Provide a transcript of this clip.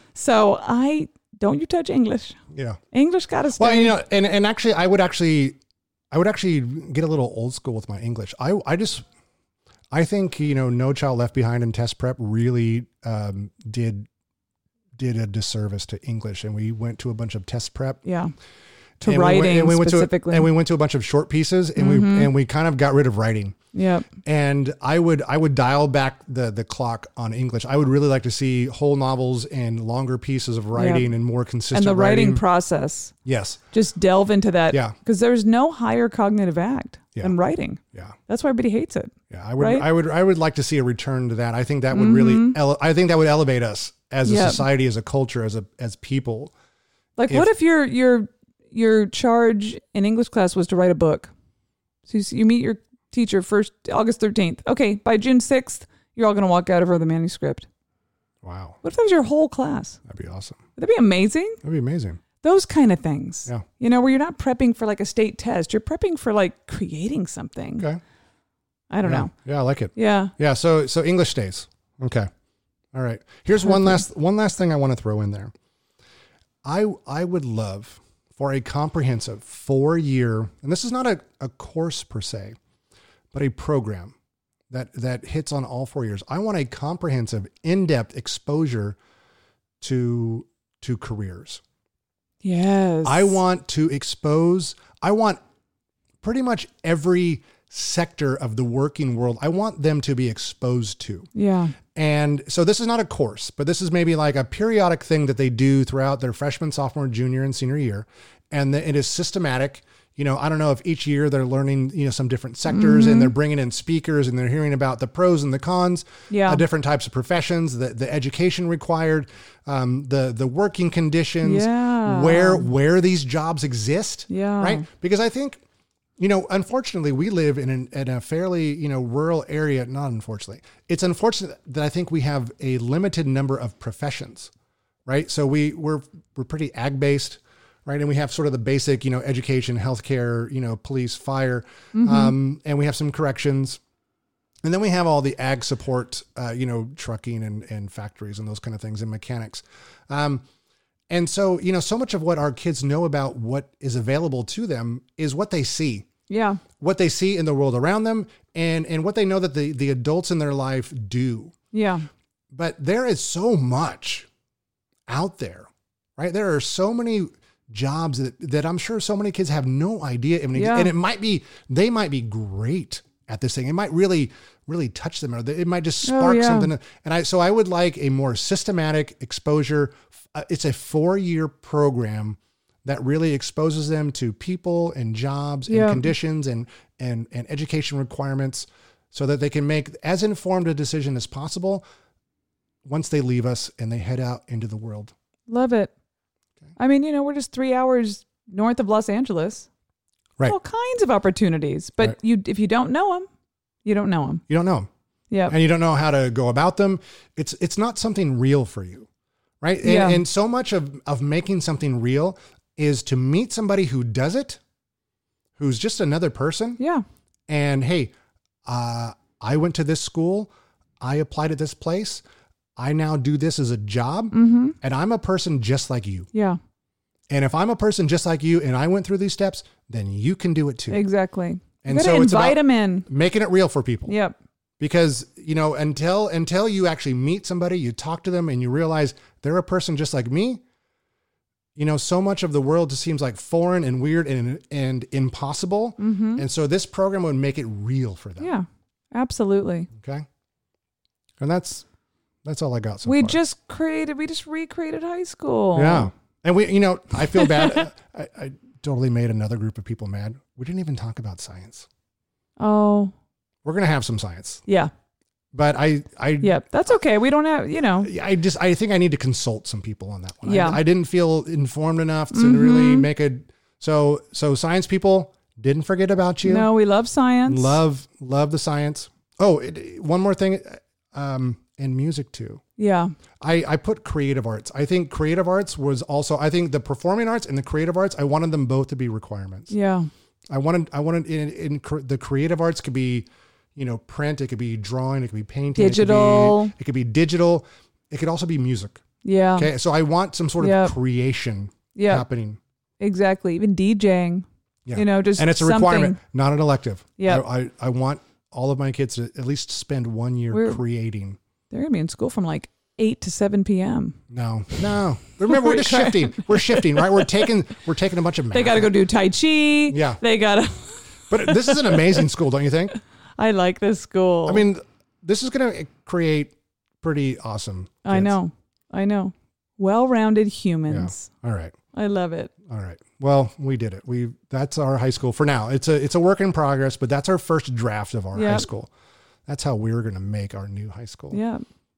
so i don't you touch english Yeah. english got to stay Well, you know, and and actually, I would actually, I would actually get a little old school with my English. I I just, I think you know, No Child Left Behind and Test Prep really um, did did a disservice to English, and we went to a bunch of test prep. yeah to and we went- writing and we went to a- specifically Mm-hmm. and we went to a bunch of short pieces, and we and we kind of got rid of writing. yep and I would I would dial back the the clock on English. I would really like to see whole novels and longer pieces of writing and more consistent and the writing, writing. process yes, just delve into that Yeah. because there's no higher cognitive act Yeah. than writing yeah, that's why everybody hates it yeah. I would Right? Mm-hmm. I would I would like to see a return to that. I think that would really ele- I think that would elevate us as a Yeah. society, as a culture, as a as people. Like, what if your your your charge in English class was to write a book? So you, s- you meet your teacher first August thirteenth. Okay, by June sixth, you're all going to walk out of her with a manuscript. Wow, What if that was your whole class? that'd be awesome. Would that be amazing? That'd be amazing. Those kind of things. Yeah. You know, where you're not prepping for like a state test, you're prepping for like creating something. Okay, I don't yeah. know. Yeah, I like it. Yeah. Yeah, so so English stays. Okay. All right. Here's one last one last thing I want to throw in there. I I would love for a comprehensive four year, and this is not a, a course per se, but a program that that hits on all four years. I want a comprehensive, in-depth exposure to to careers. Yes. I want to expose, I want pretty much every sector of the working world, I want them to be exposed to. Yeah. And so this is not a course, but this is maybe like a periodic thing that they do throughout their freshman, sophomore, junior, and senior year. And the, it is systematic. You know, I don't know if each year they're learning, you know, some different sectors Mm-hmm. and they're bringing in speakers and they're hearing about the pros and the cons, Yeah. uh, different types of professions, the, the education required, um, the, the working conditions, Yeah. where, where these jobs exist. Yeah. Right. Because I think you know, unfortunately, we live in an, in a fairly you know rural area. Not unfortunately, it's unfortunate that I think we have a limited number of professions, right? So we we're we're pretty ag based, right? And we have sort of the basic you know education, healthcare, you know, police, fire, Mm-hmm. um, and we have some corrections. And then we have all the ag support, uh, you know, trucking and, and factories and those kind of things and mechanics. Um, and so, you know, so much of what our kids know about what is available to them is what they see, Yeah. what they see in the world around them, and, and what they know that the, the adults in their life do. Yeah. But there is so much out there, right? There are so many jobs that, that I'm sure so many kids have no idea. Of, Yeah. And it might be, they might be great at this thing. It might really, really touch them or it might just Oh, spark yeah. something. And I, so I would like a more systematic exposure. Uh, It's a four year program that really exposes them to people and jobs and Yeah. conditions and, and, and education requirements so that they can make as informed a decision as possible once they leave us and they head out into the world. Love it. I mean, you know, we're just three hours north of Los Angeles. Right. all kinds of opportunities. But Right. you, if you don't know them, you don't know them. You don't know 'em. Yeah, and you don't know how to go about them. It's it's not something real for you, right? And, Yeah. and so much of of making something real is to meet somebody who does it, who's just another person, Yeah. and hey, uh, I went to this school, I applied at this place, I now do this as a job, Mm-hmm. and I'm a person just like you. Yeah. And if I'm a person just like you and I went through these steps, then you can do it too. Exactly. And you gotta so it's invite about- them in. Making it real for people. Yep. Because, you know, until until you actually meet somebody, you talk to them and you realize they're a person just like me, you know, so much of the world just seems like foreign and weird and and impossible. And so this program would make it real for them. Yeah. Absolutely. Okay. And that's that's all I got so we far. just created. We just recreated high school. Yeah. And we, you know, I feel bad. I, I totally made another group of people mad. We didn't even talk about science. Oh. We're gonna have some science, Yeah. but I, I, Yep. That's okay. We don't have. You know. I just, I think I need to consult some people on that one. I- Yeah. Mm-hmm. I, didn't feel informed enough to really make a. So, so science people didn't forget about you. No, we love science. Love, love the science. Oh, it, one more thing, um, and music too. Yeah. I, I put creative arts. I think creative arts was also. I think the performing arts and the creative arts. I wanted them both to be requirements. Yeah. I wanted I wanted in, in cr- the creative arts could be, you know, print. It could be drawing. It could be painting. it could be- Digital. It could be, digital. It could also be music. Yeah. Okay, so I want some sort Yep. of creation Yeah. happening, Exactly. Even DJing. Yeah. You know, just and it's a something. requirement, not an elective. Yep. I, I I want all of my kids to at least spend one year We're- creating. They're gonna be in school from like eight to seven p.m. No, no. Remember, we're just shifting. We're shifting, right? We're taking we're taking a bunch of math. They gotta go do tai chi. Yeah. They gotta. But this is an amazing school, don't you think? I like this school. I mean, this is going to create pretty awesome. I kids. know. I know. Well-rounded humans. All right. I love it. All right. Well, we did it. We that's our high school for now. It's a it's a work in progress, but that's our first draft of our high Yep. school. That's how we're going to make our new high school. Yeah.